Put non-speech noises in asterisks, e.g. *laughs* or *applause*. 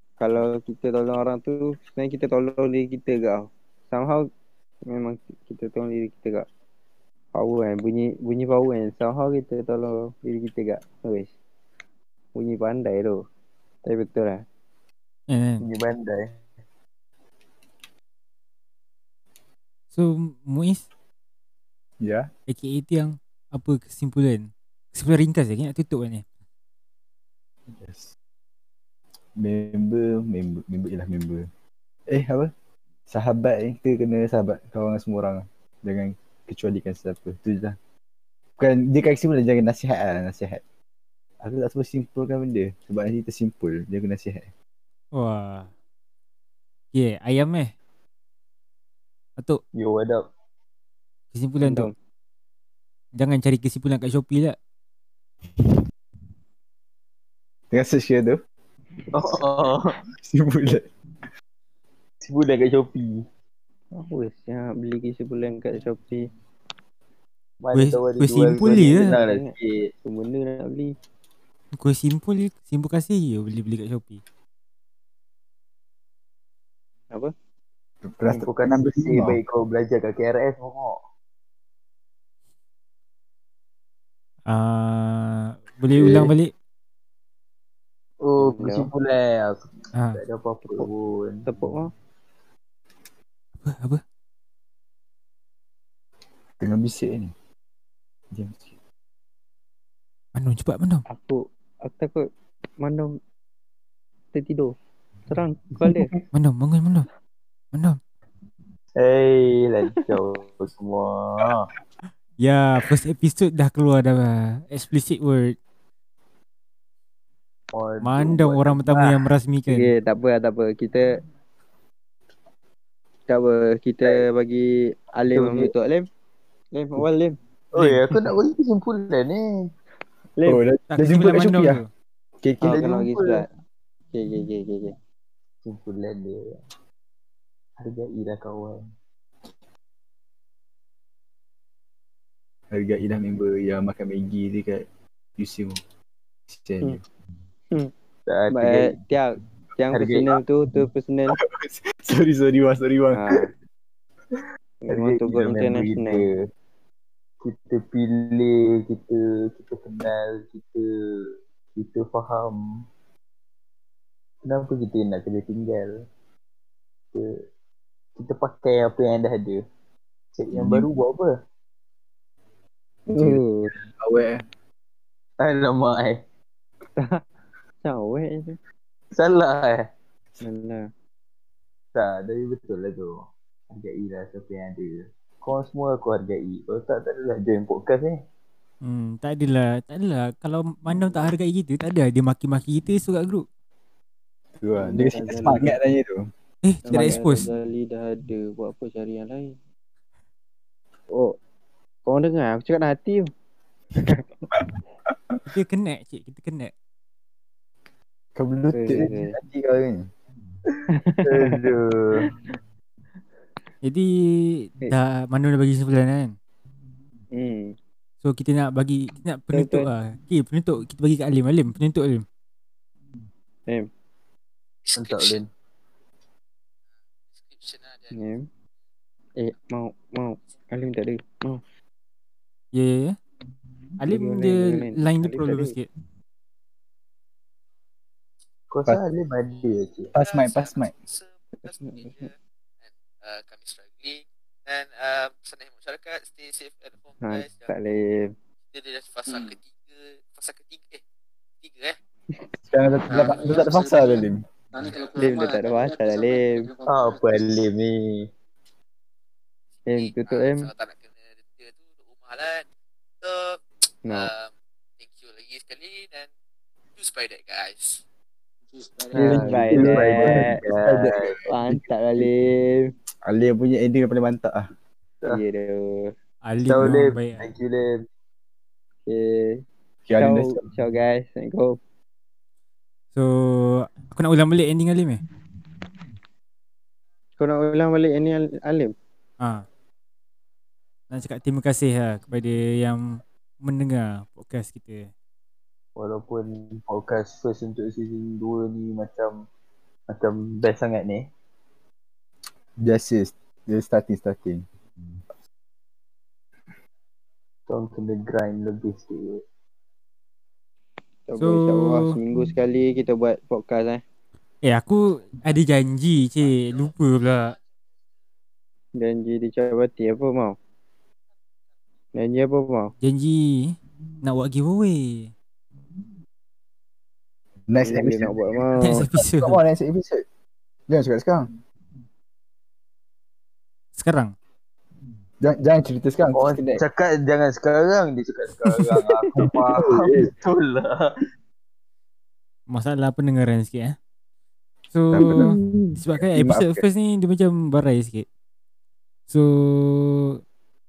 Kalau kita tolong orang tu, sebenarnya kita tolong diri kita ke tau. Somehow memang kita tolong diri kita ke. Power kan, bunyi bunyi power kan. Somehow kita tolong diri kita ke. Wes. Bunyi pandai tu. Tapi betul lah. kan, kan? Punya bandai. So Muiz Ya aka yang apa kesimpulan Kesimpulan ringkas je kan nak tutup kan ni Yes Member Member Member ialah member Eh apa Sahabat eh Kita kena sahabat Kawan dengan semua orang Jangan Kecualikan siapa Itu je lah Bukan Dia kasi pula Jangan nasihat lah Nasihat Aku tak suka simpulkan benda Sebab nanti tersimpul Dia kena nasihat Wah Okay ayam eh Atuk Yo, what up? kesimpulan tu Jangan cari kesimpulan kat Shopee lah Dengan search dia tu *laughs* Oh, oh. Simpulan Sebulan kat Shopee. Apa siap beli kesimpulan kat Shopee. Mana Weh- tahu ada weh jual simpul kau ni. je. Tenang lah sikit. Semua benda nak beli. Kau simpul je Simpul kasih je beli-beli kat Shopee Kelas Simpulkan bersih baik kau belajar kat KRS pokok. Ah, Boleh ulang balik Oh, Ya. kesimpulan aku ha, lah. tak ada apa-apa pun. Tepuk mah. Apa apa Tengah bisik ni Diam sikit Mandom cepat mandom Aku Aku takut Mandom Tertidur Serang Call dia Mandom bangun mandom Mandom Hey Lacau *laughs* semua Ya first episode dah keluar dah bah. Explicit word Waduh, Mandom orang pertama yang merasmikan Okay tak apa lah, tak apa Kita Tak apa Kita bagi Alim Betul, ambil tu Alim Alim awal Alim Oi Oh, ya, aku nak bagi kesimpulan eh. ni Lem. Oh dah, Tak dah jumpa kesimpulan kat mandom Shopee lah tu Okay okay Kita Kau Ah, kena bagi jumpa. surat Okay okay okay okay, okay. Kesimpulan dia Hargailah kawan Hargai dah member yang makan Maggi ni kat UCM Kesian dia Tak But, Tiang eh, Tiang Hargai. personal tu Tu *laughs* personal Sorry sorry bang sorry bang ha. Memang tu go international Kita pilih, kita kita kenal, kita kita faham. Kenapa kita nak kena tinggal? Kita, kita pakai apa yang dah ada. Cek yang Hmm. baru buat apa? Oh Awet eh Alamak eh. Cawek je Salah eh. Malah Tak, tapi betul lah tu. Hargailah siapa yang ada. Kau semua aku hargai. Kalau tak, tak adalah join podcast ni. Hmm, tak adalah, tak adalah. Kalau Mandam tak hargai kita, tak ada. Dia maki-maki kita esok kat grup. Tu lah Dia kasi kita semangat tanya tu Eh, kita dah expose. Ghazali dah ada Buat apa cari yang lain Oh Korang dengar Aku cakap dalam hati tu Kita connect, cik. Kita connect. Kau belutut Sorry, je sorry. hati kau ni Aduh. Jadi, Eh. dah Mandam dah bagi sebulan kan. Hmm So, kita nak bagi, kita nak penutup Betul. lah. Okay, penutup. Kita bagi kat Alim. Alim, penutup Alim. Mantap, Lin. Description lah Hmm. dan Ni Ya. Eh mau Mau Alim tak ada Mau Ya, ya, ya. Boleh, Alim boleh, dia boleh, boleh. line dia Alim pro tak dulu ada. sikit. Kau rasa Alim ada je. Pass mic pass mic Sebelas minit je. And, uh, Kami struggling Dan uh, Senang masyarakat Stay safe at home ha, guys Tak Jangan- Alim Kita dah fasa Hmm. ketiga Fasa ketiga Eh Tiga eh Sekarang dah- dah dah tak ada pasal dah lah, Lim Alim dah tak ada lah, pasal Alim Ah, apa Alim ni? Alim tutup Alim Kalau tak nak kena denda tu Duduk rumah lah kan. So No um, Thank you lagi sekali Dan Choose by that guys Just by Just by that kan? Ada. Mantap Alim Alim punya ending yang paling mantap lah Ya doh Alim Ciao, Lim. memang baik. Thank you, Lim. Okay Okay Alim Ya. Ciao dah siap Ciao guys Assalamualaikum So, aku nak ulang balik ending Alim eh. Kau nak ulang balik yang ni Al- Alim Ha. Nak cakap terima kasih lah kepada yang mendengar podcast kita. Walaupun podcast first untuk season 2 ni macam macam best sangat ni. Biasa Dia starting starting Kau kena grind lebih sikit. So- Tak so, InsyaAllah seminggu sekali kita buat podcast eh Eh aku ada janji cik Lupa pula Janji dicabati apa mau Janji apa mau Janji Nak buat giveaway Next Janji nak episode buat *laughs* mau Next Come episode on next episode Jangan cakap sekarang Sekarang Jangan, jangan cerita sekarang Orang cerita next. cakap jangan sekarang. Dia cakap sekarang. Aku faham betul lah. Masalah pendengaran sikit eh So Tak lah. benar. Sebabkan Maafkan. episode first ni Dia macam barai sikit So